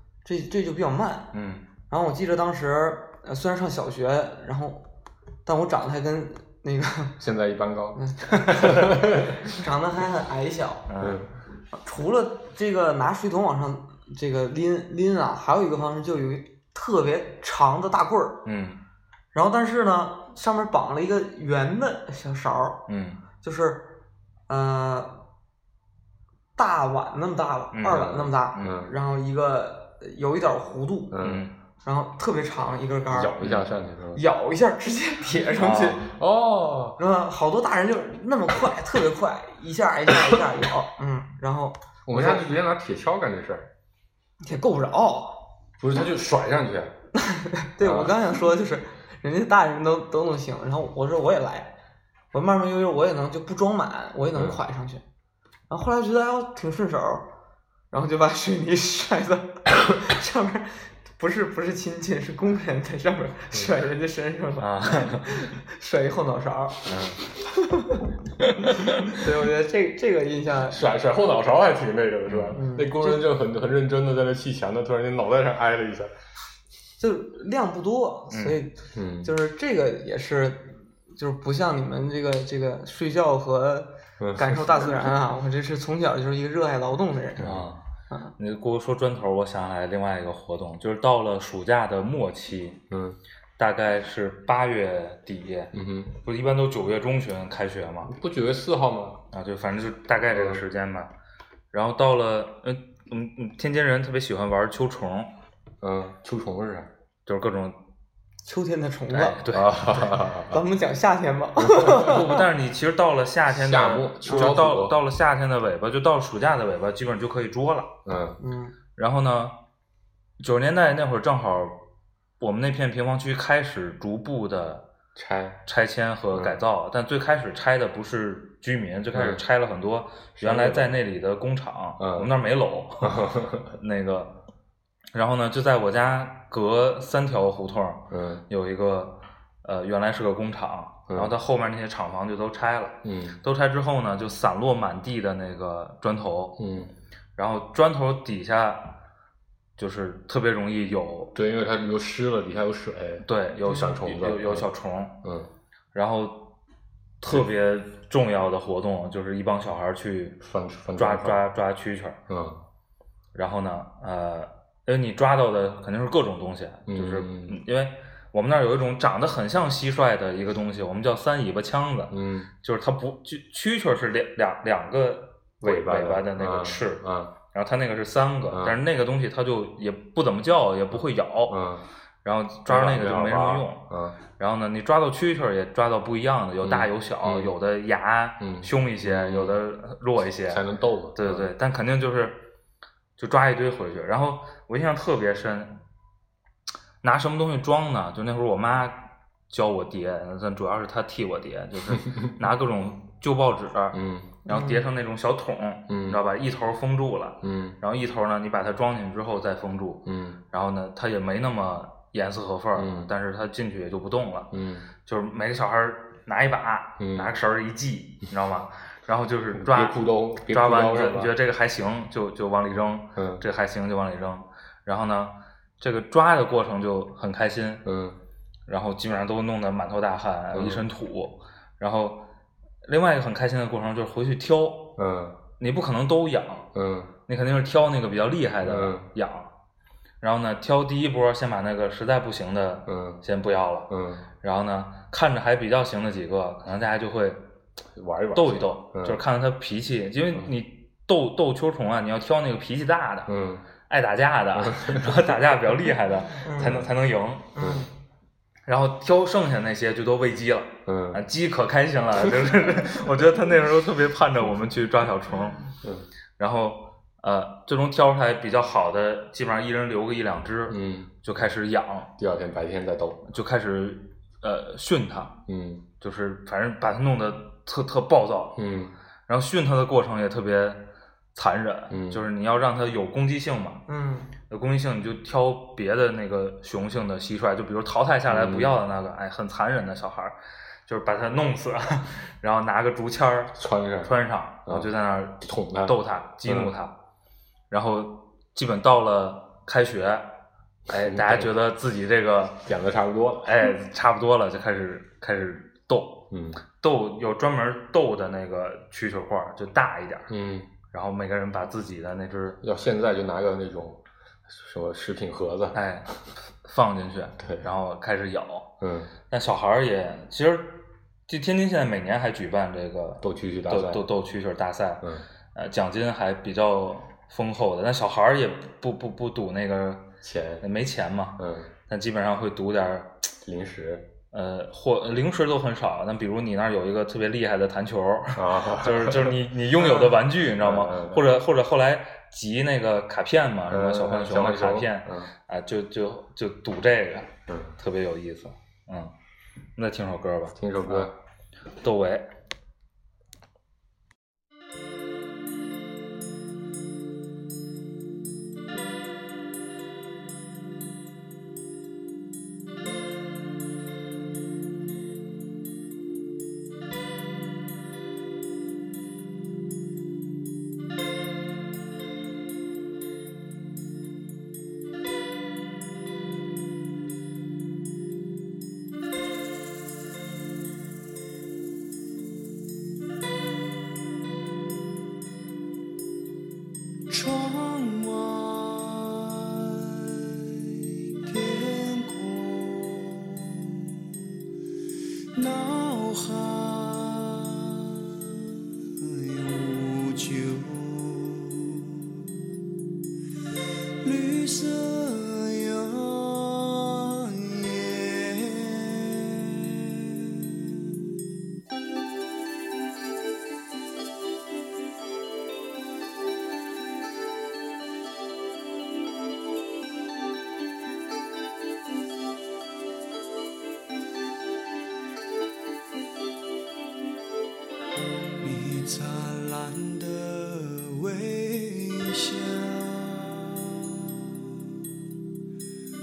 这这就比较慢。嗯然后我记得当时呃虽然上小学，然后但我长得还跟那个 现在一般高，长得还很矮小。嗯嗯除了这个拿水桶往上这个拎拎啊，还有一个方式就有一特别长的大棍儿，嗯然后但是呢上面绑了一个圆的小勺儿，嗯就是呃大碗那么大了，嗯二碗那么大，嗯然后一个呃有一点弧度，嗯，然后特别长一根杆儿，咬一下上去是吧？咬一下直接撇上去，哦，然后好多大人就是那么快，特别快，一下一下一下咬，嗯，然后我们家就直接拿铁锹干这事儿，也够不着。不是他就甩上去，对啊我刚想说的就是，人家大人都都能行，然后我说我也来，我慢慢悠悠我也能就不装满，我也能嗯蒯上去。然后后来觉得哎呦挺顺手，然后就把水泥 甩到上面，不是不是亲戚是工人在上嗯面甩人家身上了， 啊，甩一后脑勺。 嗯，所以我觉得这这个印象甩甩后脑勺还挺那个的是吧嗯？那工人就很很认真的在那砌墙呢，突然间脑袋上挨了一下，就量不多，所以嗯就是这个也是，就是不像你们这个这个睡觉和嗯感受大自然啊，我这是从小就是一个热爱劳动的人。嗯啊，你给我说砖头，我想起来另外一个活动，就是到了暑假的末期，嗯大概是八月底，嗯哼。不是一般都九月中旬开学嘛？不九月四号吗？啊，就反正就大概这个时间吧。然后到了，嗯嗯嗯，天津人特别喜欢玩秋虫，嗯，秋虫是啥？就是各种，秋天的虫子，哎，对， 啊哈哈哈哈，咱们讲夏天吧。不不，但是你其实到了夏天夏末的，秋就老虎到到了夏天的尾巴，就到了暑假的尾巴，基本上就可以捉了。 嗯嗯然后呢，九十年代那会儿正好，我们那片平房区开始逐步的拆，拆迁嗯和改造，但最开始拆的不是居民，最开始拆了很多原来在那里的工厂，嗯我们那儿没 楼，那个，然后呢，就在我家隔三条胡同儿嗯有一个，呃，原来是个工厂，嗯然后它后面那些厂房就都拆了，嗯都拆之后呢，就散落满地的那个砖头，嗯，然后砖头底下就是特别容易有，对，因为它又湿了，底下有水，对，有小小虫子有有嗯小虫，嗯然后特别重要的活动就是一帮小孩儿去翻翻抓砖抓抓蛐蛐儿，嗯然后呢，呃，因为你抓到的肯定是各种东西，啊就是嗯嗯因为我们那儿有一种长得很像蟋蟀的一个东西，我们叫三尾巴腔子，嗯，就是它不就蛐蛐儿是两两两个尾巴尾巴的那个翅，嗯然后它那个是三个，嗯但是那个东西它就也不怎么叫，也不会咬，嗯，然后抓着那个就没什么用，嗯然后呢，你抓到蛐蛐儿也抓到不一样的，有大嗯有小，嗯有的牙、嗯凶一些，有的弱一些。才能嗯逗嘛，对对对，但肯定就是就抓一堆回去。然后我印象特别深，拿什么东西装呢？就那会儿我妈教我叠，但主要是她替我叠，就是 拿各种旧报纸，嗯然后叠成那种小桶，嗯你知道吧？一头封住了，嗯然后一头呢你把它装进去之后再封住，嗯然后呢它也没那么严丝合缝儿，嗯但是它进去也就不动了。嗯，就是每个小孩儿拿一把，嗯拿个绳儿一 系，你知道吗？然后就是别抓裤兜别抓裤完兜你是觉吧你觉得这个还行，就就往里扔，嗯这个还行就往里扔。然后呢，这个抓的过程就很开心，嗯然后基本上都弄得满头大汗，嗯一身土。然后另外一个很开心的过程就是回去挑，嗯你不可能都养，嗯你肯定是挑那个比较厉害的嗯养。然后呢，挑第一波先把那个实在不行的嗯先不要了，嗯，然后呢，看着还比较行的几个，可能大家就会玩一玩，斗一斗，嗯就是看看他脾气，因为你斗斗秋虫啊，你要挑那个脾气大的、嗯爱打架 的，然后打架比较厉害的，嗯才能才能赢。嗯，然后挑剩下那些就都喂鸡了，啊，嗯鸡可开心了， 就是我觉得他那时候特别盼着我们去抓小虫，嗯然后呃，最终挑出来比较好的，基本上一人留个一两只，嗯，就开始养，第二天白天再逗，就开始呃训它，嗯就是反正把它弄得特特暴躁，嗯然后训它的过程也特别残忍，嗯就是你要让它有攻击性嘛，嗯有攻击性你就挑别的那个雄性的蟋蟀，就比如淘汰下来嗯不要的那个，哎，很残忍的小孩儿，就是把它弄死， 然后拿个竹签儿穿上穿上，然后就在那儿嗯捅嗯它逗它，激怒它，然后基本到了开学， 哎，大家觉得自己这个点的差不多了，哎差不多了，就开始开始斗。嗯斗有专门斗的那个蛐蛐罐儿，就大一点儿，嗯。然后每个人把自己的那只要现在就拿个那种什么食品盒子，哎放进去，对然后开始咬。嗯，但小孩儿也其实，就天津现在每年还举办这个斗蛐蛐大斗赛斗斗蛐蛐大赛，嗯呃，奖金还比较丰厚的。但小孩儿也不不不赌那个钱没钱嘛，嗯，但基本上会赌点儿零食呃或零食都很少。但比如你那儿有一个特别厉害的弹球，啊，就是就是你你拥有的玩具，你知道嗯嗯吗嗯？或者或者后来集那个卡片嘛，什么小浣熊的嗯小浣卡熊片，嗯啊，就就就赌这个，嗯，特别有意思。嗯，那听首歌吧，听首歌。窦唯。窗外天空，脑海无穷，绿色摇曳。你灿烂的微笑，